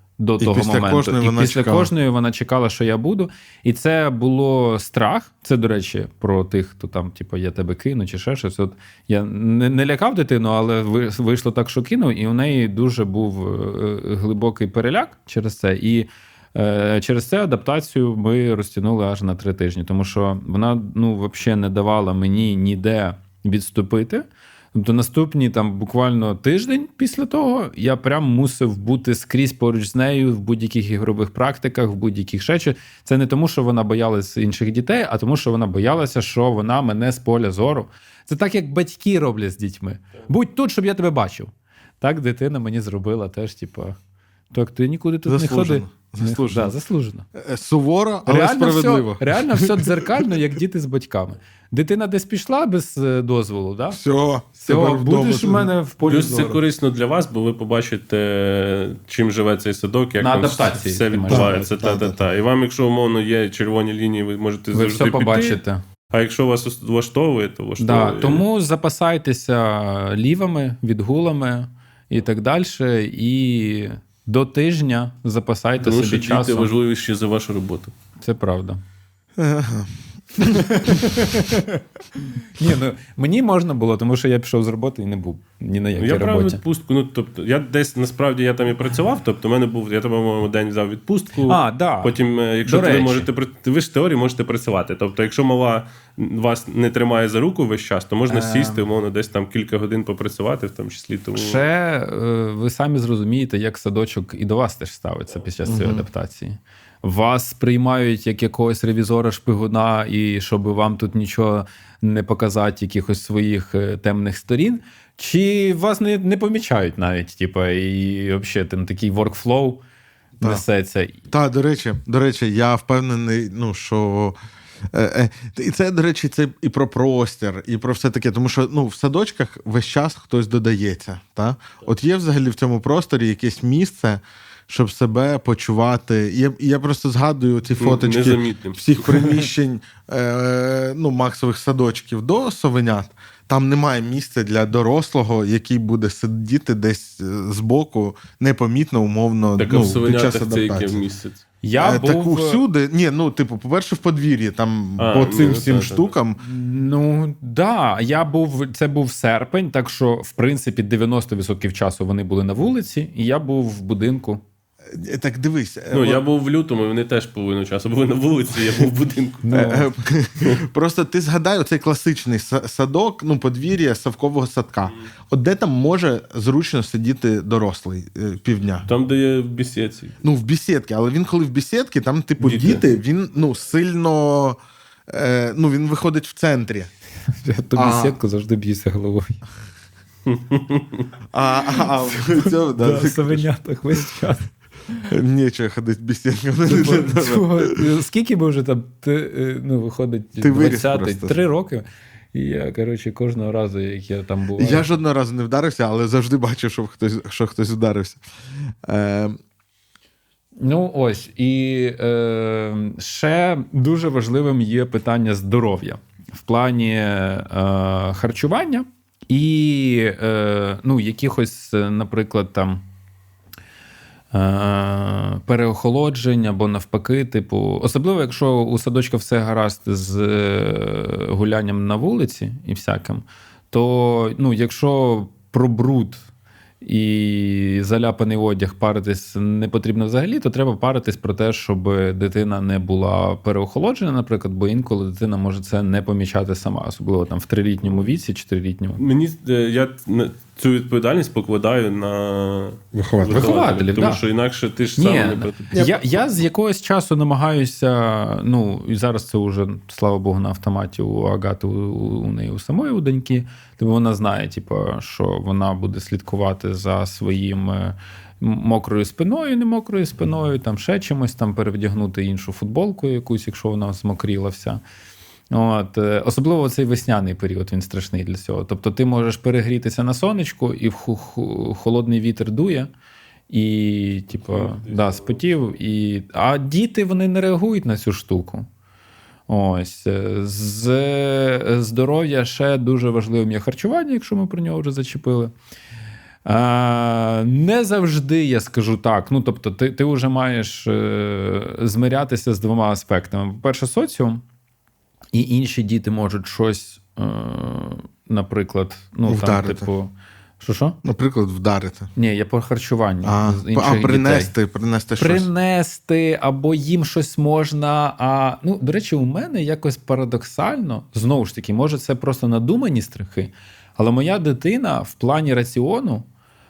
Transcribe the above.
До І того після моменту, кожної і вона після чекала. кожної вона чекала, що я буду. І це було страх. Це, до речі, про тих, хто там, типу, я тебе кину чи ще щось. От я не, не лякав дитину, але вийшло так, що кинув, і у неї дуже був е, глибокий переляк через це. І е, через це адаптацію ми розтягнули аж на три тижні, тому що вона ну, взагалі не давала мені ніде відступити. Тобто наступні там буквально тиждень після того я прям мусив бути скрізь поруч з нею в будь-яких ігрових практиках, в будь-яких ще. Це не тому, що вона боялась інших дітей, а тому, що вона боялася, що вона мене з поля зору. Це так, як батьки роблять з дітьми. Будь тут, щоб я тебе бачив. Так дитина мені зробила теж, типу, так, ти нікуди тут Заслужено. не ходи. Заслужено. Да, заслужено. Е, Суворо, але Реально справедливо. все, реально все дзеркально, як діти з батьками. Дитина десь пішла без е, дозволу, да? Все, Все, будеш у мене в полі Плюс це зору. корисно для вас, бо ви побачите, чим живе цей садок, як На там адаптації все відбувається. увазі. Та, та, та. І вам, якщо умовно є червоні лінії, ви можете Ви завжди все піти. побачите. А якщо вас влаштовує, то влаштовує. Да, тому запасайтеся лівами, відгулами і так далі. І до тижня запасайте тому що собі діти часу. важливіші за вашу роботу. Це правда. Ага. Ні, ну мені можна було, тому що я пішов з роботи і не був ні на Ну, якій я брав відпустку. Ну, тобто, я десь насправді я там і працював. Тобто, в мене був, я там, по-моєму, день взяв відпустку. А, да. Потім, е, якщо ви можете ви ж теорії можете працювати. Тобто, якщо мала вас не тримає за руку весь час, то можна Ем. сісти, умовно, десь там кілька годин попрацювати, в тому числі. Тому Ще е, ви самі зрозумієте, як садочок і до вас теж ставиться під час цієї адаптації. Вас приймають як якогось ревізора шпигуна, і щоб вам тут нічого не показати, якихось своїх е, темних сторін. Чи вас не, не помічають навіть, типу, і взагалі там такий Так. несеться. Та, до речі, до речі, я впевнений, ну що. Е, е, і це, до речі, це і про простір, і про все таке. Тому що ну, в садочках весь час хтось додається. Та? От є взагалі в цьому просторі якесь місце, щоб себе почувати. Я, я просто згадую ці фоточки незамітним. всіх приміщень е, ну, максових садочків до совенят. Там немає місця для дорослого, який буде сидіти десь е, збоку, непомітно, умовно, так, ну, в під час совенятах це яке адаптації. місяць. Я Е, був, Так всюди. Ні, ну, типу, по-перше, в подвір'ї, там А, по цим ну, всім та-та-та. штукам. Ну да, я був. Це був серпень, так що в принципі 90% часу вони були на вулиці, і я був в будинку. Е, Так дивись. е, Ну, от, я був в лютому, і вони теж половину часу були на вулиці, я був в будинку. Е, Просто ти згадай оцей класичний садок, ну, подвір'я савкового садка. От де там може зручно сидіти дорослий півдня? Там, де є в бісєці. Ну, в бісідці, але він коли в бісідці, там, типу, Діти. діти, він ну, сильно. Ну, він виходить в центрі. я тобі А. завжди б'юся головою. А, а, а совенятах весь час. Нічого ходить без. Типу, Скільки би вже там ти, е, ну, виходить Ти 20 просто. три роки. І я, коротше, кожного разу, як я там бував. Я жодного разу не вдарився, але завжди бачив, що хтось, що хтось вдарився. Е, Ну, ось. І е, ще дуже важливим є питання здоров'я в плані е, харчування і е, ну, якихось, е, наприклад, там. Е, Переохолоджень або навпаки, типу, особливо, якщо у садочка все гаразд з е, гулянням на вулиці і всяким, то ну, якщо про бруд і заляпаний одяг паритись не потрібно взагалі, то треба паритись про те, щоб дитина не була переохолоджена, наприклад, бо інколи дитина може це не помічати сама, особливо там в трилітньому віці, чотирилітньому. Мені е, я цю відповідальність покладаю на Вихователів. Вихователів, тому да. що інакше ти ж Ні, сам не я, я з якогось часу намагаюся. Ну і зараз це вже, слава Богу, на автоматі у Агати у, у неї у самої у доньки. Тому вона знає, типу, що вона буде слідкувати за своїм е, мокрою спиною, не мокрою спиною, там ще чимось, там перевдягнути іншу футболку якусь, якщо вона змокріла вся. От, е, особливо цей весняний період він страшний для цього. Тобто ти можеш перегрітися на сонечку, і в холодний вітер дує, і, типу, да, спотів. І... А діти вони не реагують на цю штуку. Ось. е, З здоров'я ще дуже важливим є харчування, якщо ми про нього вже зачепили. А, не завжди я скажу так. Ну, тобто, ти, ти вже маєш е, змирятися з двома аспектами. По-перше, соціум, і інші діти можуть щось, е, наприклад, ну, там, типу. Що що? Наприклад, вдарити. Ні, я по харчуванню. А, а дітей. принести, принести щось. Принести або їм щось можна. А ну, до речі, у мене якось парадоксально, знову ж таки, може, це просто надумані страхи. Але моя дитина в плані раціону,